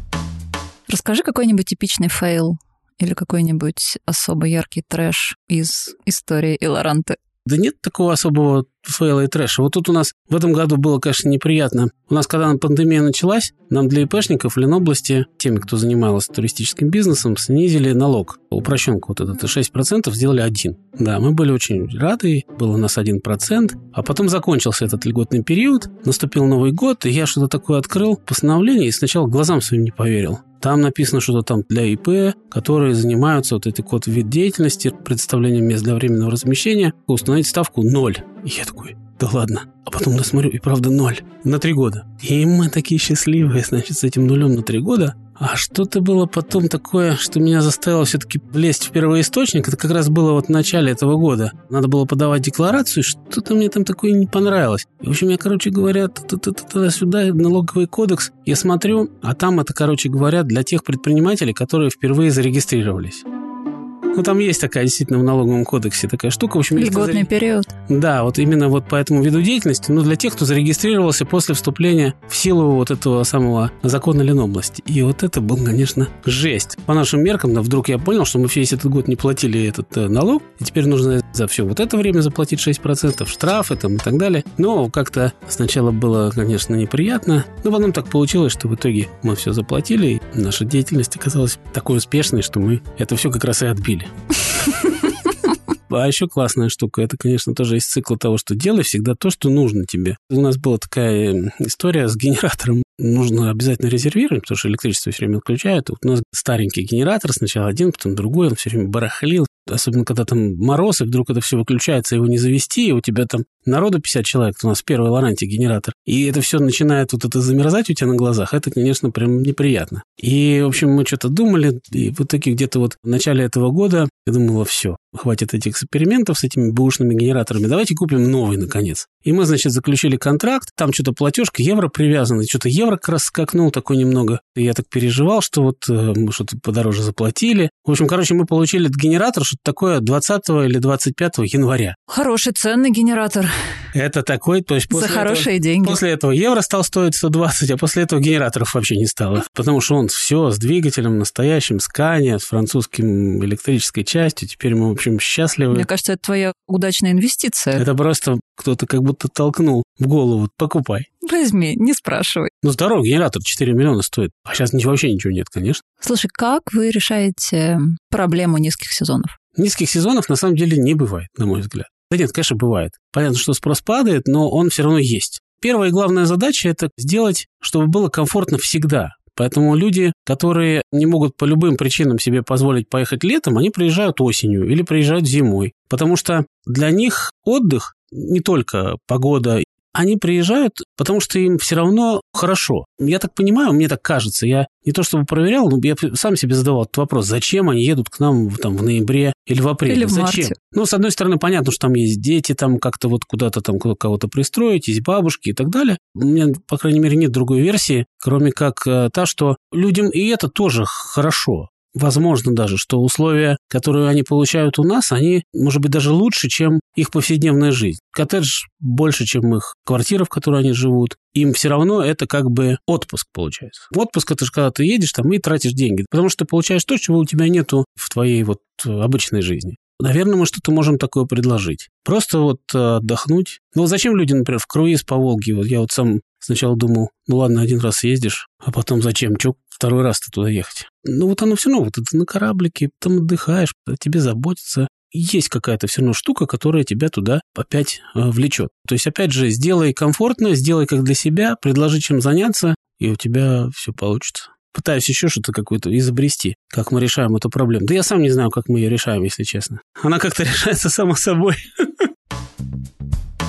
Расскажи какой-нибудь типичный фейл или какой-нибудь особо яркий трэш из истории Илоранты. Да нет такого особого фейла и трэша. Вот тут у нас в этом году было, конечно, неприятно. У нас, когда пандемия началась, нам для ИПшников Ленобласти, теми, кто занимался туристическим бизнесом, снизили налог. Упрощенку вот этот 6% сделали один. Да, мы были очень рады, было у нас 1%, а потом закончился этот льготный период, наступил Новый год, и я что-то такое открыл, постановление, и сначала глазам своим не поверил. Там написано что-то там для ИП, которые занимаются вот этой код вид деятельности, представлением мест для временного размещения, установить ставку 0. И я такой, да ладно. А потом я смотрю, и правда ноль. На три года. И мы такие счастливые, значит, с этим нулем на три года. А что-то было потом такое, что меня заставило все-таки влезть в первоисточник. Это как раз было вот в начале этого года. Надо было подавать декларацию, что-то мне там такое не понравилось. И, в общем, я, короче говоря, туда-сюда, налоговый кодекс, я смотрю, а там это, короче говоря, для тех предпринимателей, которые впервые зарегистрировались. Ну, там есть такая действительно в налоговом кодексе такая штука. В общем, Льготный за... период. Да, вот именно вот по этому виду деятельности, ну, для тех, кто зарегистрировался после вступления в силу вот этого самого закона Ленобласти. И вот это был, конечно, жесть. По нашим меркам, да, вдруг я понял, что мы весь этот год не платили этот э, налог, и теперь нужно за все вот это время заплатить 6%, штрафы там и так далее. Но как-то сначала было, конечно, неприятно, но потом так получилось, что в итоге мы все заплатили, и наша деятельность оказалась такой успешной, что мы это все как раз и отбили. А еще классная штука, это, конечно, тоже из цикла того, что делай всегда то, что нужно тебе. У нас была такая история с генератором. Нужно обязательно резервировать, потому что электричество все время отключают. Вот у нас старенький генератор, сначала один, потом другой, он все время барахлил. Особенно, когда там мороз, и вдруг это все выключается, его не завести, и у тебя там народу 50 человек, у нас первый Лоранти генератор, и это все начинает вот это замерзать у тебя на глазах, это, конечно, прям неприятно. И, в общем, мы что-то думали, и в итоге где-то вот в начале этого года я думала, все, хватит этих экспериментов с этими бэушными генераторами, давайте купим новый, наконец. И мы, значит, заключили контракт, там что-то платежка, евро привязано, что-то евро как раз скакнул такой немного. И я так переживал, что вот э, мы что-то подороже заплатили. В общем, короче, мы получили этот генератор, что-то такое 20 или 25 января. Хороший, ценный генератор. Это такой, то есть после За хорошие этого, деньги. После этого евро стал стоить 120, а после этого генераторов вообще не стало. Потому что он все с двигателем настоящим, с Кани, с французским электрической частью. Теперь мы, в общем, счастливы. Мне кажется, это твоя удачная инвестиция. Это просто кто-то как будто толкнул в голову. Покупай. Возьми, не спрашивай. Ну, здоровый генератор 4 миллиона стоит. А сейчас ничего, вообще ничего нет, конечно. Слушай, как вы решаете проблему низких сезонов? Низких сезонов на самом деле не бывает, на мой взгляд. Да нет, конечно, бывает. Понятно, что спрос падает, но он все равно есть. Первая и главная задача – это сделать, чтобы было комфортно всегда. Поэтому люди, которые не могут по любым причинам себе позволить поехать летом, они приезжают осенью или приезжают зимой. Потому что для них отдых не только погода они приезжают, потому что им все равно хорошо. Я так понимаю, мне так кажется, я не то чтобы проверял, но я сам себе задавал этот вопрос, зачем они едут к нам там, в ноябре или в апреле? Или в зачем? Марте. Ну, с одной стороны, понятно, что там есть дети, там как-то вот куда-то там кого-то пристроить, есть бабушки и так далее. У меня, по крайней мере, нет другой версии, кроме как э, та, что людям и это тоже хорошо возможно даже, что условия, которые они получают у нас, они, может быть, даже лучше, чем их повседневная жизнь. Коттедж больше, чем их квартира, в которой они живут. Им все равно это как бы отпуск получается. Отпуск – это же когда ты едешь там и тратишь деньги, потому что ты получаешь то, чего у тебя нету в твоей вот обычной жизни. Наверное, мы что-то можем такое предложить. Просто вот э, отдохнуть. Ну, зачем люди, например, в круиз по Волге? Вот я вот сам сначала думал, ну ладно, один раз ездишь, а потом зачем? Че второй раз-то туда ехать? Ну, вот оно все равно, вот это на кораблике, там отдыхаешь, о тебе заботятся. Есть какая-то все равно штука, которая тебя туда опять э, влечет. То есть, опять же, сделай комфортно, сделай как для себя, предложи чем заняться, и у тебя все получится пытаюсь еще что-то какое-то изобрести, как мы решаем эту проблему. Да я сам не знаю, как мы ее решаем, если честно. Она как-то решается сама собой.